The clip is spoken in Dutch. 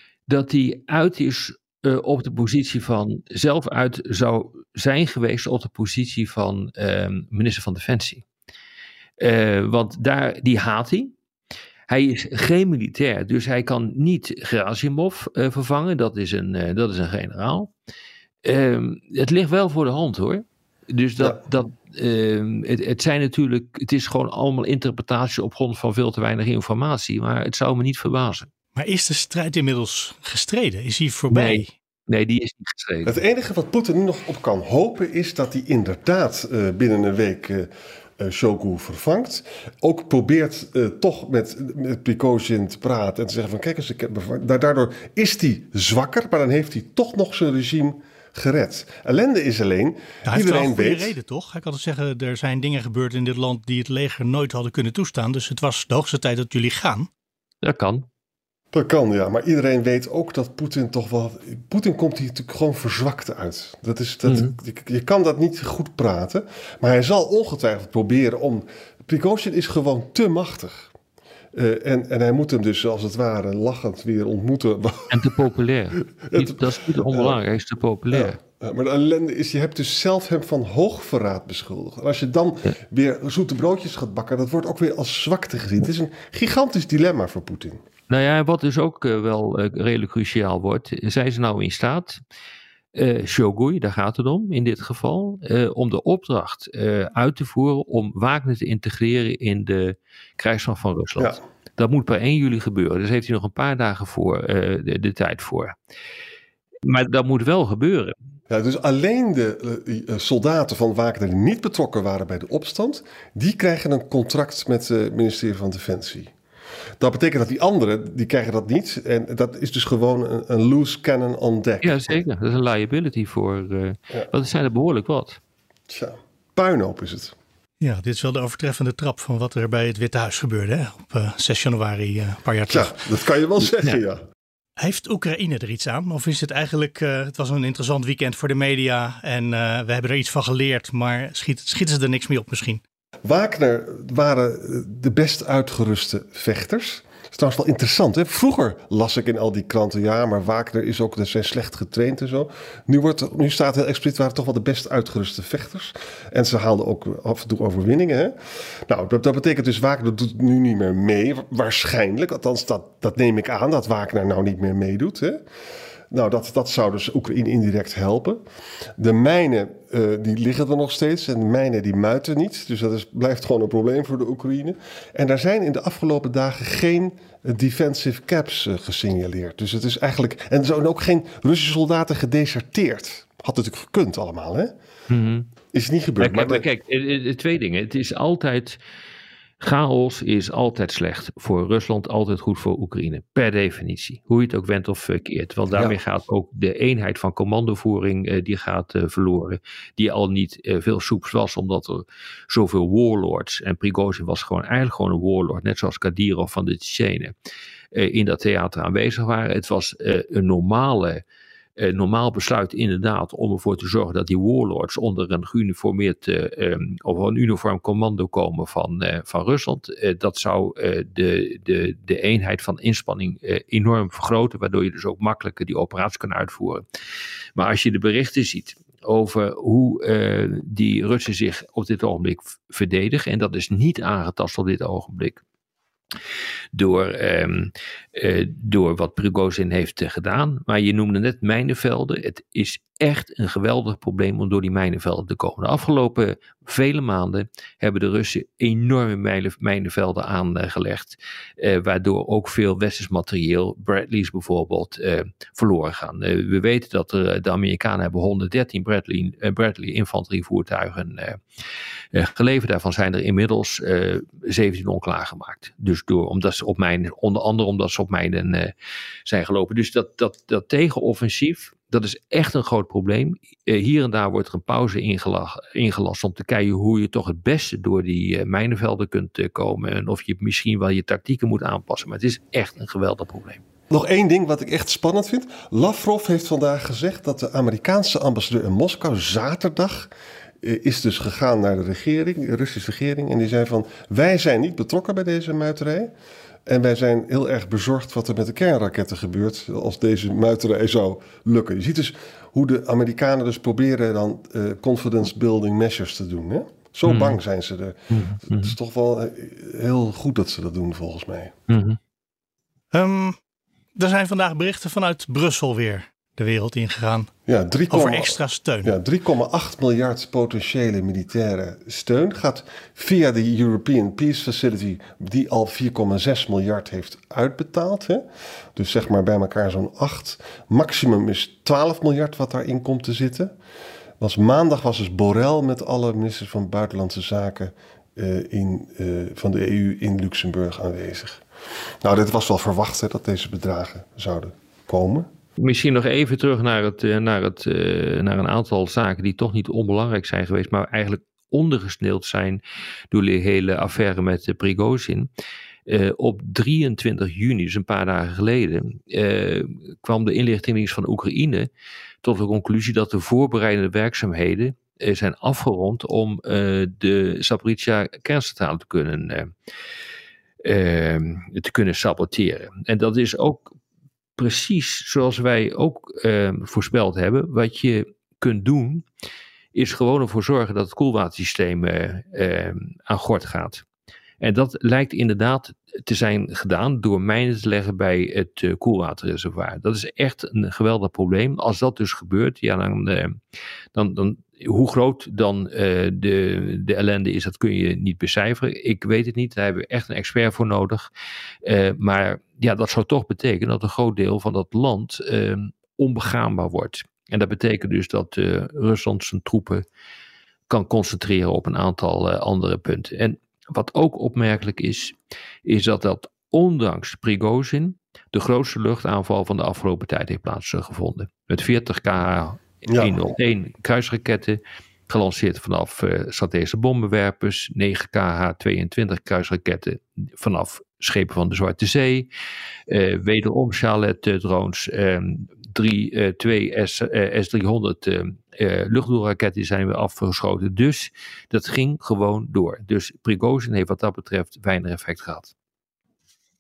dat hij uit is eh, op de positie van, zelf uit zou zijn geweest op de positie van ehm, minister van Defensie. Eh, want daar, die haat hij. Hij is geen militair, dus hij kan niet Gerasimov eh, vervangen. Dat is een, dat is een generaal. Ehm, het ligt wel voor de hand hoor. Dus dat, Ja. dat, ehm, het, het zijn natuurlijk, het is gewoon allemaal interpretatie op grond van veel te weinig informatie. Maar het zou me niet verbazen. Maar is de strijd inmiddels gestreden? Is hij voorbij? Nee. Nee, die is niet geschreven. Het enige wat Poetin nu nog op kan hopen is dat hij inderdaad eh, binnen een week eh, uh, Shogu vervangt. Ook probeert uh, toch met, met Prigozhin te praten en te zeggen van kijk eens, ik heb Daardoor is hij zwakker, maar dan heeft hij toch nog zijn regime gered. Ellende is alleen, hij iedereen een reden toch? Ik kan het zeggen, er zijn dingen gebeurd in dit land die het leger nooit hadden kunnen toestaan. Dus het was de hoogste tijd dat jullie gaan. Dat kan. Dat kan, ja. Maar iedereen weet ook dat Poetin toch wel... Poetin komt hier natuurlijk gewoon verzwakt uit. Dat is, dat, mhm. je, kan dat niet goed praten. Maar hij zal ongetwijfeld proberen om... Prigozhin is gewoon te machtig. Uh, en, en hij moet hem dus als het ware lachend weer ontmoeten. En te populair. dat is niet onbelangrijk, hij is te populair. Ja, maar de ellende is, je hebt dus zelf hem van hoogverraad beschuldigd. En als je dan weer zoete broodjes gaat bakken, dat wordt ook weer als zwakte gezien. Het is een gigantisch dilemma voor Poetin. Nou ja, wat dus ook uh, wel uh, redelijk cruciaal wordt, zijn ze nou in staat, uh, Shogui, daar gaat het om in dit geval, om de opdracht uit te voeren om Wagner te integreren in de krijgsmacht van Rusland. Ja. Dat moet per 1 juli gebeuren, dus heeft hij nog een paar dagen voor de, de, tijd voor. Maar dat moet wel gebeuren. Ja, dus alleen de soldaten van Wagner die niet betrokken waren bij de opstand, die krijgen een contract met het ministerie van Defensie. Dat betekent dat die anderen, die krijgen dat niet. En dat is dus gewoon een, een loose cannon on deck. Ja, zeker. Dat is een liability voor... Uh, ja. Want zijn er behoorlijk wat. Tja, puinhoop is het. Ja, dit is wel de overtreffende trap van wat er bij het Witte Huis gebeurde hè? op uh, eh, 6 januari, uh, een paar jaar terug. Ja, dat kan je wel zeggen, ja. Heeft Oekraïne er iets aan? Of is het eigenlijk, uh, het was een interessant weekend voor de media en we hebben er iets van geleerd, maar schiet, schieten ze er niks meer op misschien? Wagner waren de best uitgeruste vechters. Dat is trouwens wel interessant. Hè? Vroeger las ik in al die kranten, ja, maar Wagner is ook, zijn slecht getraind en zo. Nu, wordt, nu staat heel expliciet, waren toch wel de best uitgeruste vechters. En ze haalden ook af en toe overwinningen. Hè? Nou, dat, dat, betekent dus, Wagner doet nu niet meer mee, waarschijnlijk. Althans, dat, dat neem ik aan, dat Wagner nou niet meer meedoet. Hè? Nou, dat, dat zou dus Oekraïne indirect helpen. De mijnen, uh, die liggen er nog steeds. En de mijnen, die muiten niet. Dus dat is, blijft gewoon een probleem voor de Oekraïne. En daar zijn in de afgelopen dagen geen eh, defensive caps uh, gesignaleerd. Dus het is eigenlijk... En er zijn ook geen Russische soldaten gedeserteerd. Had natuurlijk gekund allemaal, hè? Mm -hmm. Is niet gebeurd. Maar, maar, kijk, twee dingen. Het is altijd Chaos is altijd slecht voor Rusland, altijd goed voor Oekraïne, per definitie. Hoe je het ook went of verkeerd. Want daarmee gaat ook de eenheid van commandovoering, uh, die gaat uh, verloren. Die al niet uh, veel soeps was, omdat er zoveel warlords, en Prigozhin was gewoon eigenlijk gewoon een warlord, net zoals Kadyrov van de Tsjetsjenen, in dat theater aanwezig waren. Het was een normale eh, normaal besluit inderdaad om ervoor te zorgen dat die warlords onder een geuniformeerd eh, ehm, of een uniform commando komen van, eh, van Rusland. Dat zou de, de, de eenheid van inspanning enorm vergroten, waardoor je dus ook makkelijker die operatie kan uitvoeren. Maar als je de berichten ziet over hoe die Russen zich op dit ogenblik verdedigen, en dat is niet aangetast op dit ogenblik door, um, uh, door wat Prigozhin heeft uh, gedaan. Maar je noemde net mijnenvelden. Het is echt een geweldig probleem om door die mijnenvelden te komen. De afgelopen vele maanden hebben de Russen enorme mijnenvelden aangelegd. Uh, waardoor ook veel westers materieel, Bradleys bijvoorbeeld, verloren gaan. we weten dat de Amerikanen hebben 113 Bradley, Bradley infanterievoertuigen geleverd. Daarvan zijn er inmiddels 17 onklaargemaakt. Dus door, omdat ze op mijn, onder andere omdat ze op mijnen uh, zijn gelopen. Dus dat, dat, dat tegenoffensief, dat is echt een groot probleem. Uh, hier en daar wordt er een pauze ingelast, om te kijken hoe je toch het beste door die uh, mijnenvelden kunt komen. En of je misschien wel je tactieken moet aanpassen. Maar het is echt een geweldig probleem. Nog één ding wat ik echt spannend vind. Lavrov heeft vandaag gezegd dat de Amerikaanse ambassadeur in Moskou zaterdag is dus gegaan naar de regering, de Russische regering. En die zei van, wij zijn niet betrokken bij deze muiterij. En wij zijn heel erg bezorgd wat er met de kernraketten gebeurt als deze muiterij zou lukken. Je ziet dus hoe de Amerikanen dus proberen dan uh, confidence building measures te doen. Hè? Zo hmm. bang zijn ze er. Hmm. Het is toch wel eh, heel goed dat ze dat doen volgens mij. Mm er zijn vandaag berichten vanuit Brussel weer de wereld ingegaan. Ja, 3, over extra steun. Ja, 3,8 miljard potentiële militaire steun gaat via de European Peace Facility, die al 4,6 miljard heeft uitbetaald. Hè? Dus zeg maar bij elkaar zo'n 8. Maximum is 12 miljard wat daarin komt te zitten. Was maandag was dus Borrell met alle ministers van Buitenlandse Zaken in, van de EU in Luxemburg aanwezig. Nou, dit was wel verwacht hè, dat deze bedragen zouden komen. Misschien nog even terug naar, het, naar, het, naar een aantal zaken die toch niet onbelangrijk zijn geweest, maar eigenlijk ondergesneeld zijn door de hele affaire met Prigozhin. Uh, op 23 juni, dus een paar dagen geleden, kwam de inlichtingendienst van Oekraïne tot de conclusie dat de voorbereidende werkzaamheden zijn afgerond om de Zaporizhia kerncentrale te kunnen, te kunnen saboteren. En dat is ook precies zoals wij ook ehm, voorspeld hebben. Wat je kunt doen, is gewoon ervoor zorgen dat het koelwatersysteem ehm, aan gort gaat. En dat lijkt inderdaad te zijn gedaan door mijnen te leggen bij het uh, koelwaterreservoir. Dat is echt een geweldig probleem. Als dat dus gebeurt, ja, dan, uh, dan, hoe groot dan uh, de, de ellende is, dat kun je niet becijferen. Ik weet het niet, daar hebben we echt een expert voor nodig. maar ja, dat zou toch betekenen dat een groot deel van dat land ehm, onbegaanbaar wordt. En dat betekent dus dat Rusland zijn troepen kan concentreren op een aantal andere punten. En wat ook opmerkelijk is, is dat dat ondanks Prigozhin de grootste luchtaanval van de afgelopen tijd heeft plaatsgevonden. Met 40 KH-101 kruisraketten, gelanceerd vanaf uh, strategische bommenwerpers, 9 KH-22 kruisraketten vanaf schepen van de Zwarte Zee, uh, wederom Uh, 3, 2 S, S-300 uh, luchtdoelraketten zijn weer afgeschoten. Dus dat ging gewoon door. Dus Prigozhin heeft wat dat betreft weinig effect gehad.